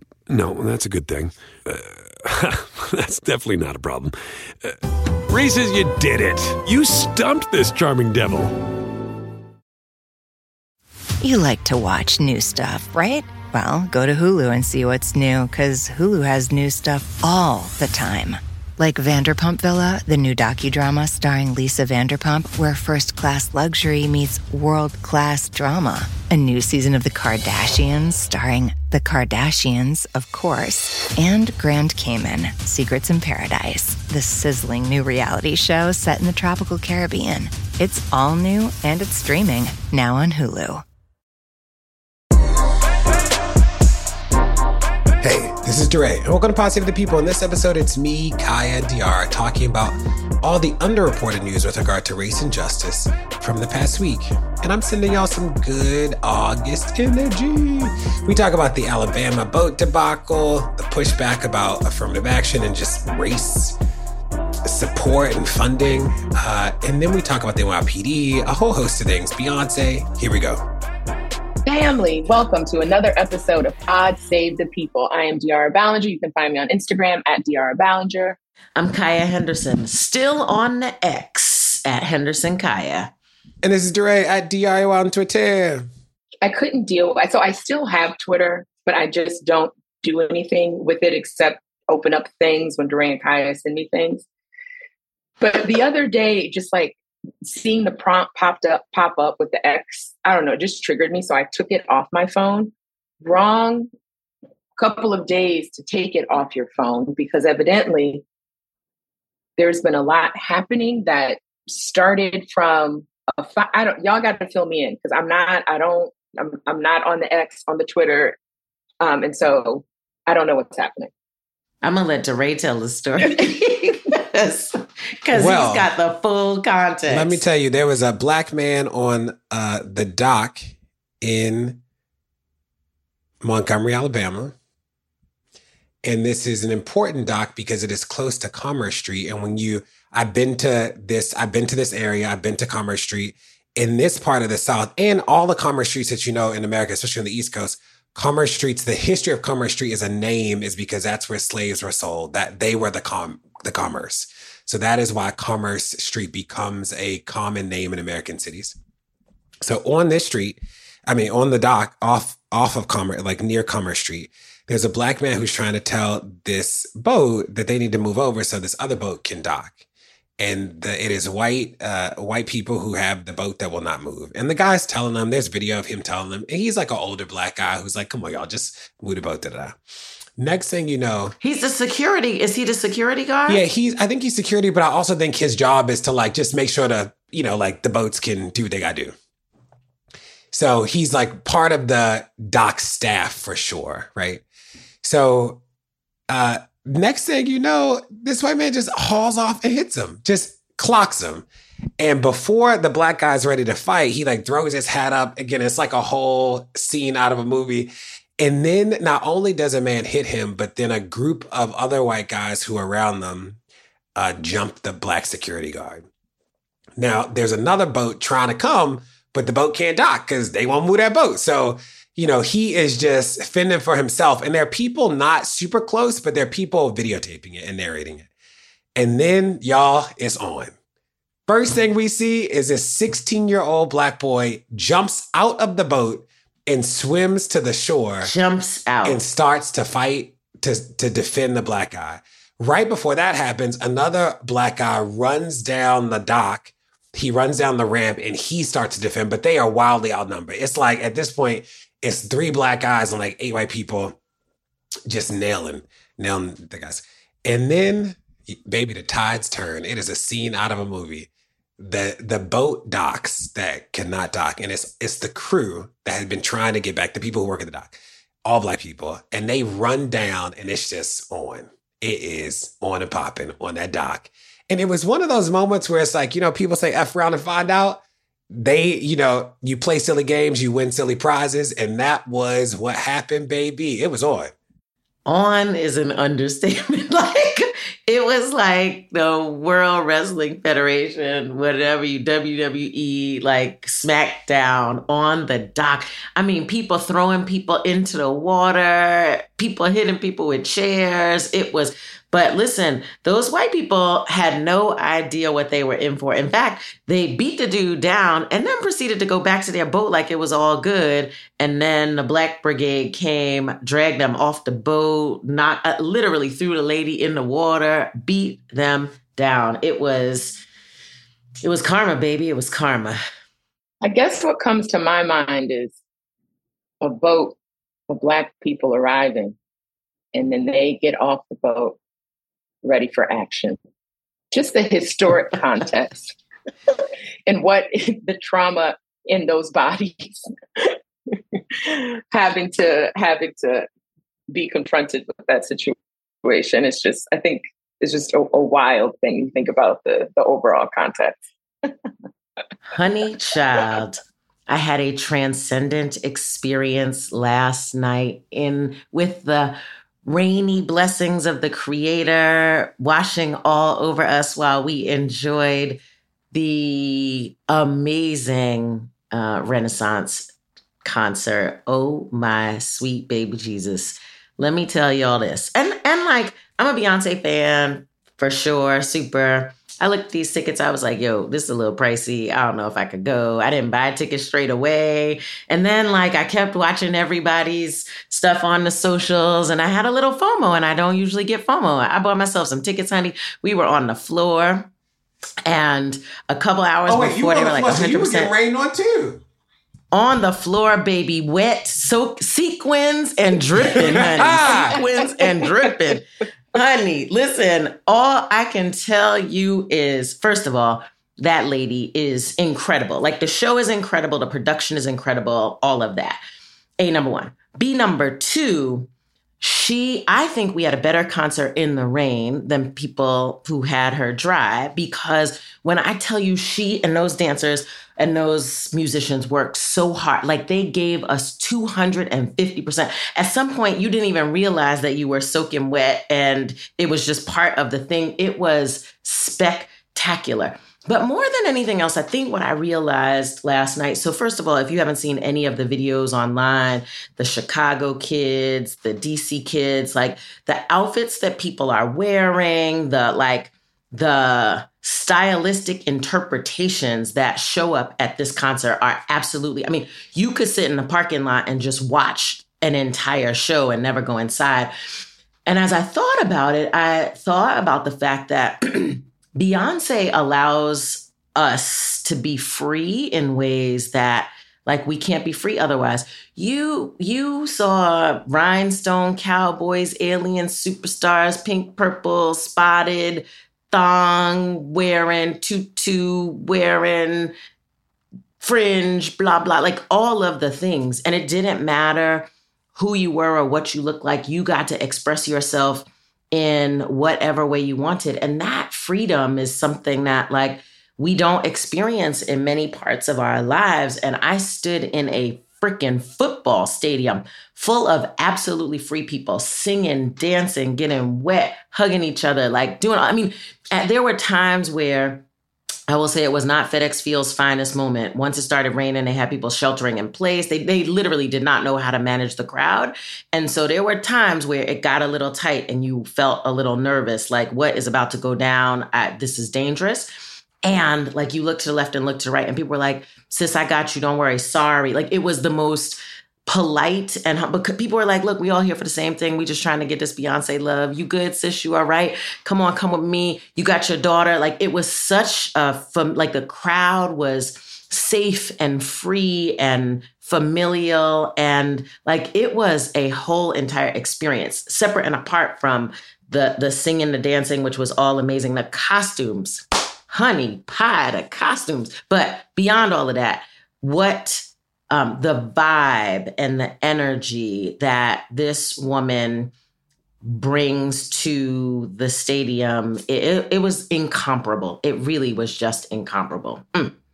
no, that's a good thing. Uh, that's definitely not a problem. Uh, Reese's, you did it. You stumped this charming devil. You like to watch new stuff, right? Well, go to Hulu and see what's new, because Hulu has new stuff all the time. Like Vanderpump Villa, the new docudrama starring Lisa Vanderpump, where first class luxury meets world class drama. A new season of The Kardashians starring The Kardashians, of course, and Grand Cayman, Secrets in Paradise, the sizzling new reality show set in the tropical Caribbean. It's all new and it's streaming now on Hulu. This is DeRay, and welcome to Pod Save the People. In this episode, it's me, Kaya DR, talking about all the underreported news with regard to race and justice from the past week. And I'm sending y'all some good August energy. We talk about the Alabama boat debacle, the pushback about affirmative action and just race support and funding. Uh, and then we talk about the NYPD, a whole host of things. Beyonce, here we go. Family, welcome to another episode of Pod Save the People. I am De'Ara Balenger. You can find me on Instagram at De'Ara Balenger. I'm Kaya Henderson, still on the X at Henderson Kaya. And this is DeRay at DIY on Twitter. I couldn't deal with so I still have Twitter, but I just don't do anything with it except open up things when DeRay and Kaya send me things. But the other day, just like seeing the prompt popped up pop up with the X, I don't know, it just triggered me. So I took it off my phone. Wrong couple of days to take it off your phone because evidently there's been a lot happening that started from a fi- I don't y'all got to fill me in because I'm not I don't I'm I'm not on the X on the Twitter um and so I don't know what's happening. I'm gonna let DeRay tell the story. Because Well, he's got the full context. Let me tell you, there was a black man on uh, the dock in Montgomery, Alabama. And this is an important dock because it is close to Commerce Street. And when you, I've been to this, I've been to this area, I've been to Commerce Street. In this part of the South and all the Commerce Streets that you know in America, especially on the East Coast, Commerce Streets, the history of Commerce Street is a name, is because that's where slaves were sold, that they were the com the commerce. So that is why Commerce Street becomes a common name in American cities. So on this street, I mean on the dock off off of Commerce, like near Commerce Street, there's a black man who's trying to tell this boat that they need to move over so this other boat can dock. And the, it is white uh, white people who have the boat that will not move. And the guy's telling them, there's video of him telling them, and he's like an older black guy who's like, come on, y'all, just move the boat, da da. Da." Next thing you know, He's the security. Is he the security guard? yeah, he's. I think he's security, but I also think his job is to like just make sure to you know like the boats can do what they got to do. So he's like part of the dock staff for sure, right? So uh next thing you know, this white man just hauls off and hits him, just clocks him. And before the black guy's ready to fight, he like throws his hat up. Again, it's like a whole scene out of a movie. And then not only does a man hit him, but then a group of other white guys who are around them uh, jump the black security guard. Now, there's another boat trying to come, but the boat can't dock because they won't move that boat. So, you know, he is just fending for himself. And there are people not super close, but there are people videotaping it and narrating it. And then, y'all, it's on. First thing we see is this 16 year old black boy jumps out of the boat and swims to the shore Jumps out. and starts to fight to, to defend the black guy. Right before that happens, another black guy runs down the dock. He runs down the ramp and he starts to defend, but they are wildly outnumbered. It's like at this point, it's three black guys and like eight white people just nailing, nailing the guys. And then, baby, the tides turn. It is a scene out of a movie. The the boat docks that cannot dock, and it's it's the crew that has been trying to get back, the people who work at the dock, all black people, and they run down, and it's just on. It is on and popping on that dock. And it was one of those moments where it's like, you know, people say F around and find out. They, you know, you play silly games, you win silly prizes. And that was what happened, baby. It was on. on is an understatement. like it was like the World Wrestling Federation, whatever you WWE, like SmackDown on the dock. I mean, people throwing people into the water, people hitting people with chairs. It was but listen, those white people had no idea what they were in for. In fact, they beat the dude down and then proceeded to go back to their boat like it was all good. And then the black brigade came, dragged them off the boat, not uh, literally threw the lady in the water, beat them down. It was it was karma, baby. It was karma. I guess what comes to my mind is a boat of black people arriving and then they get off the boat ready for action. Just the historic context and what the trauma in those bodies having to having to be confronted with that situation. It's just I think it's just a, a wild thing you think about the the overall context. Honey child. I had a transcendent experience last night in with the rainy blessings of the Creator washing all over us while we enjoyed the amazing uh, Renaissance concert. Oh my sweet baby Jesus. Let me tell y'all this. And and like I'm a Beyonce fan for sure, super. I looked at these tickets. I was like, yo, this is a little pricey. I don't know if I could go. I didn't buy tickets straight away. And then, like, I kept watching everybody's stuff on the socials and I had a little FOMO and I don't usually get FOMO. I bought myself some tickets, honey. We were on the floor and a couple hours oh, wait, before they were like 100%. So you were getting rained on too on the floor, baby, wet, so sequins and dripping, honey. sequins and dripping. Honey, listen, all I can tell you is first of all, that lady is incredible. Like the show is incredible, the production is incredible, all of that. A number one. B number two, she, I think we had a better concert in the rain than people who had her dry because when I tell you she and those dancers and those musicians worked so hard, like they gave us 250%. At some point, you didn't even realize that you were soaking wet and it was just part of the thing. It was spectacular. But more than anything else, I think what I realized last night. So, first of all, if you haven't seen any of the videos online, the Chicago kids, the DC kids, like the outfits that people are wearing, the like, the stylistic interpretations that show up at this concert are absolutely, I mean, you could sit in the parking lot and just watch an entire show and never go inside. And as I thought about it, I thought about the fact that Beyonce allows us to be free in ways that like we can't be free otherwise. You you saw rhinestone cowboys, alien superstars, pink, purple, spotted, thong wearing, tutu wearing, fringe, blah blah, like all of the things. And it didn't matter who you were or what you looked like. You got to express yourself in whatever way you wanted. And that freedom is something that, like, we don't experience in many parts of our lives. And I stood in a freaking football stadium full of absolutely free people singing, dancing, getting wet, hugging each other, like doing, I mean, there were times where I will say it was not FedEx Field's finest moment. Once it started raining, they had people sheltering in place. They, they literally did not know how to manage the crowd. And so there were times where it got a little tight and you felt a little nervous, like what is about to go down? I, this is dangerous. And like you look to the left and look to the right, and people were like, sis, I got you. Don't worry. Sorry. Like it was the most polite and but people are like, look, we all here for the same thing. We just trying to get this Beyonce love. You good, sis? You all right? Come on, come with me. You got your daughter. Like it was such a from like the crowd was safe and free and familial and like it was a whole entire experience separate and apart from the the singing the dancing which was all amazing the costumes honey pie the costumes but beyond all of that what um, the vibe and the energy that this woman brings to the stadium, it, it, was incomparable. It really was just incomparable. Mm.